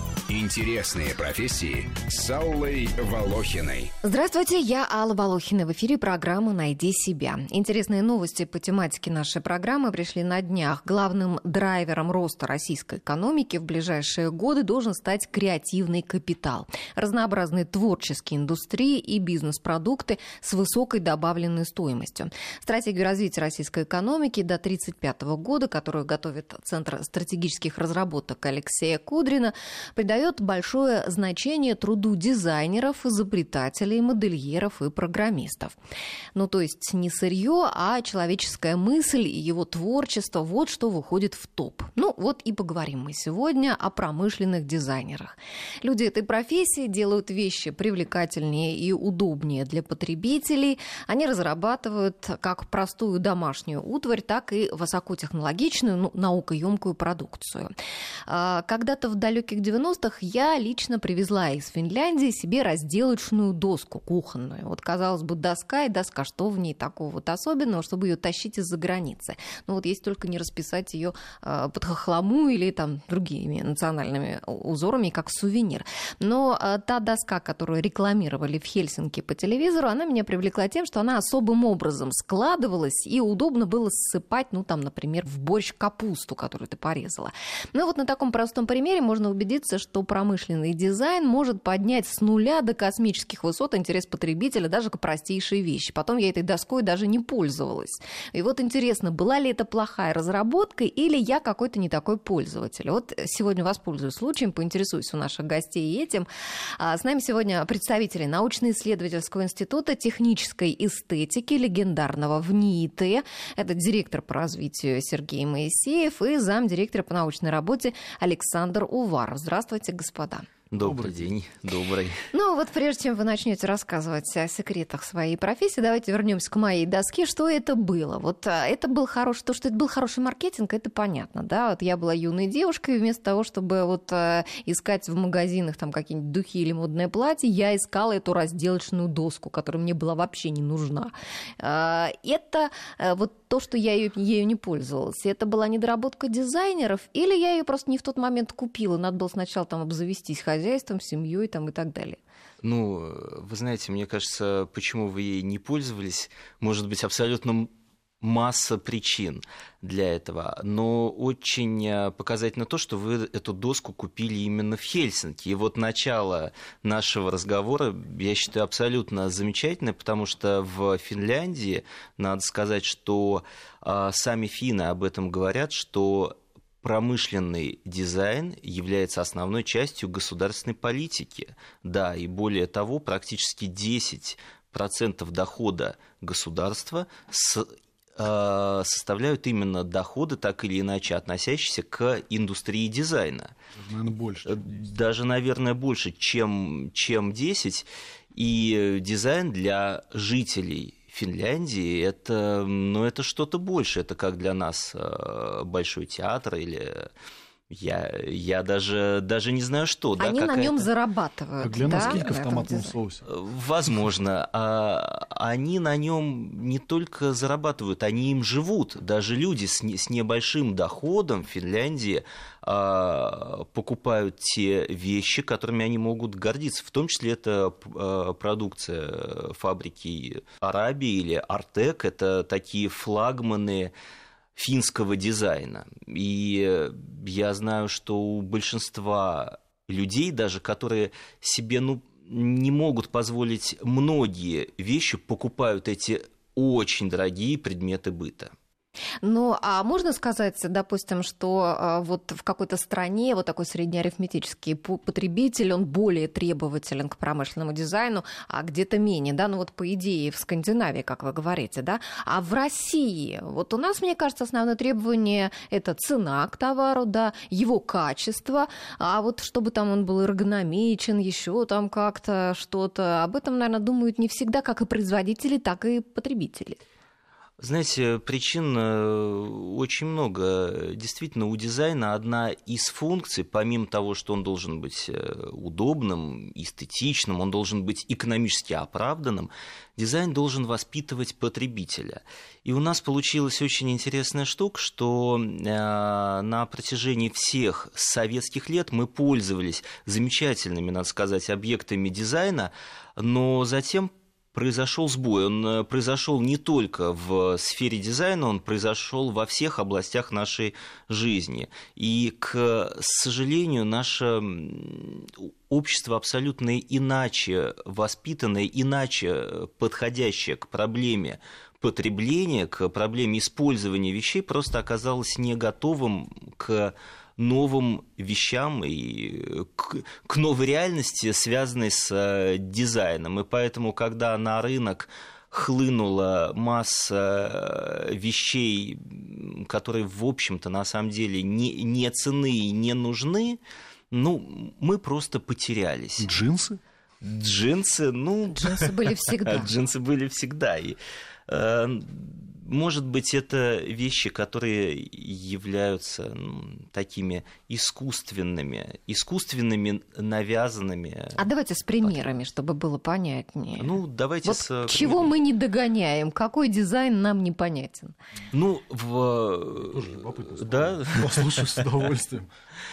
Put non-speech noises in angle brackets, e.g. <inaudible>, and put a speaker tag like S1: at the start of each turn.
S1: Интересные профессии с Аллой Волохиной.
S2: Здравствуйте, я Алла Волохина. В эфире программа «Найди себя». Интересные новости по тематике нашей программы пришли на днях. Главным драйвером роста российской экономики в ближайшие годы должен стать креативный капитал. Разнообразные творческие индустрии и бизнес-продукты с высокой добавленной стоимостью. Стратегию развития российской экономики до 1935 года, которую готовит Центр стратегических разработок Алексея Кудрина, придает придает большое значение труду дизайнеров, изобретателей, модельеров и программистов. Ну, то есть не сырье, а человеческая мысль и его творчество – вот что выходит в топ. Ну, вот и поговорим мы сегодня о промышленных дизайнерах. Люди этой профессии делают вещи привлекательнее и удобнее для потребителей. Они разрабатывают как простую домашнюю утварь, так и высокотехнологичную, ну, наукоемкую продукцию. А, когда-то в далеких 90-х 90-х я лично привезла из Финляндии себе разделочную доску кухонную. Вот, казалось бы, доска и доска, что в ней такого вот особенного, чтобы ее тащить из-за границы. Ну вот есть только не расписать ее э, под хохлому или там другими национальными узорами, как сувенир. Но э, та доска, которую рекламировали в Хельсинки по телевизору, она меня привлекла тем, что она особым образом складывалась и удобно было ссыпать, ну там, например, в борщ капусту, которую ты порезала. Ну вот на таком простом примере можно убедиться, что промышленный дизайн может поднять с нуля до космических высот интерес потребителя даже к простейшей вещи. Потом я этой доской даже не пользовалась. И вот интересно, была ли это плохая разработка или я какой-то не такой пользователь. Вот сегодня воспользуюсь случаем, поинтересуюсь у наших гостей этим. А, с нами сегодня представители научно-исследовательского института технической эстетики легендарного в НИИТ. Это директор по развитию Сергей Моисеев и замдиректора по научной работе Александр Уваров. Здравствуйте. Здравствуйте, господа.
S3: Добрый день, добрый.
S2: Ну вот прежде чем вы начнете рассказывать о секретах своей профессии, давайте вернемся к моей доске. Что это было? Вот а, это был хороший, то, что это был хороший маркетинг, это понятно, да? Вот я была юной девушкой, вместо того, чтобы вот а, искать в магазинах там какие-нибудь духи или модное платье, я искала эту разделочную доску, которая мне была вообще не нужна. А, это вот то, что я ею, ею не пользовалась. Это была недоработка дизайнеров, или я ее просто не в тот момент купила. Надо было сначала там обзавестись хозяйством, семьей там, и так далее.
S3: Ну, вы знаете, мне кажется, почему вы ей не пользовались, может быть абсолютно масса причин для этого, но очень э, показательно то, что вы эту доску купили именно в Хельсинки. И вот начало нашего разговора, я считаю, абсолютно замечательное, потому что в Финляндии, надо сказать, что э, сами финны об этом говорят, что промышленный дизайн является основной частью государственной политики. Да, и более того, практически 10 процентов дохода государства с составляют именно доходы, так или иначе относящиеся к индустрии дизайна.
S4: Наверное, больше. Чем
S3: Даже, наверное, больше, чем, чем 10. И дизайн для жителей Финляндии это, ну, это что-то больше. Это как для нас э, большой театр или я, я даже, даже не знаю, что.
S2: Они да, на нем зарабатывают.
S4: Как для
S2: да?
S4: нас килька в томатном соусе.
S3: Возможно. А, они на нем не только зарабатывают, они им живут. Даже люди с, не, с небольшим доходом в Финляндии а, покупают те вещи, которыми они могут гордиться. В том числе это а, продукция фабрики Арабии или Артек. Это такие флагманы финского дизайна. И я знаю, что у большинства людей, даже которые себе ну, не могут позволить многие вещи, покупают эти очень дорогие предметы быта.
S2: Ну, а можно сказать, допустим, что а, вот в какой-то стране вот такой среднеарифметический потребитель, он более требователен к промышленному дизайну, а где-то менее, да, ну вот по идее в Скандинавии, как вы говорите, да, а в России, вот у нас, мне кажется, основное требование – это цена к товару, да, его качество, а вот чтобы там он был эргономичен, еще там как-то что-то, об этом, наверное, думают не всегда как и производители, так и потребители.
S3: Знаете, причин э, очень много. Действительно, у дизайна одна из функций, помимо того, что он должен быть э, удобным, эстетичным, он должен быть экономически оправданным, дизайн должен воспитывать потребителя. И у нас получилась очень интересная штука, что э, на протяжении всех советских лет мы пользовались замечательными, надо сказать, объектами дизайна, но затем произошел сбой. Он э, произошел не только в сфере дизайна, он произошел во всех областях нашей жизни. И, к сожалению, наше общество абсолютно иначе воспитанное, иначе подходящее к проблеме потребления, к проблеме использования вещей, просто оказалось не готовым к новым вещам и к, к новой реальности, связанной с э, дизайном. И поэтому, когда на рынок хлынула масса э, вещей, которые, в общем-то, на самом деле не, не цены и не нужны, ну, мы просто потерялись.
S4: Джинсы?
S3: Джинсы, ну...
S2: Джинсы были <laughs> всегда.
S3: Джинсы были всегда. И, э, может быть, это вещи, которые являются ну, такими искусственными, искусственными, навязанными.
S2: А давайте с примерами, чтобы было понятнее.
S3: Ну, давайте
S2: вот
S3: с...
S2: Чего мы не догоняем? Какой дизайн нам непонятен?
S3: Ну, в...
S4: Тоже любопытно.
S3: Да?
S4: Послушаю с удовольствием. <laughs>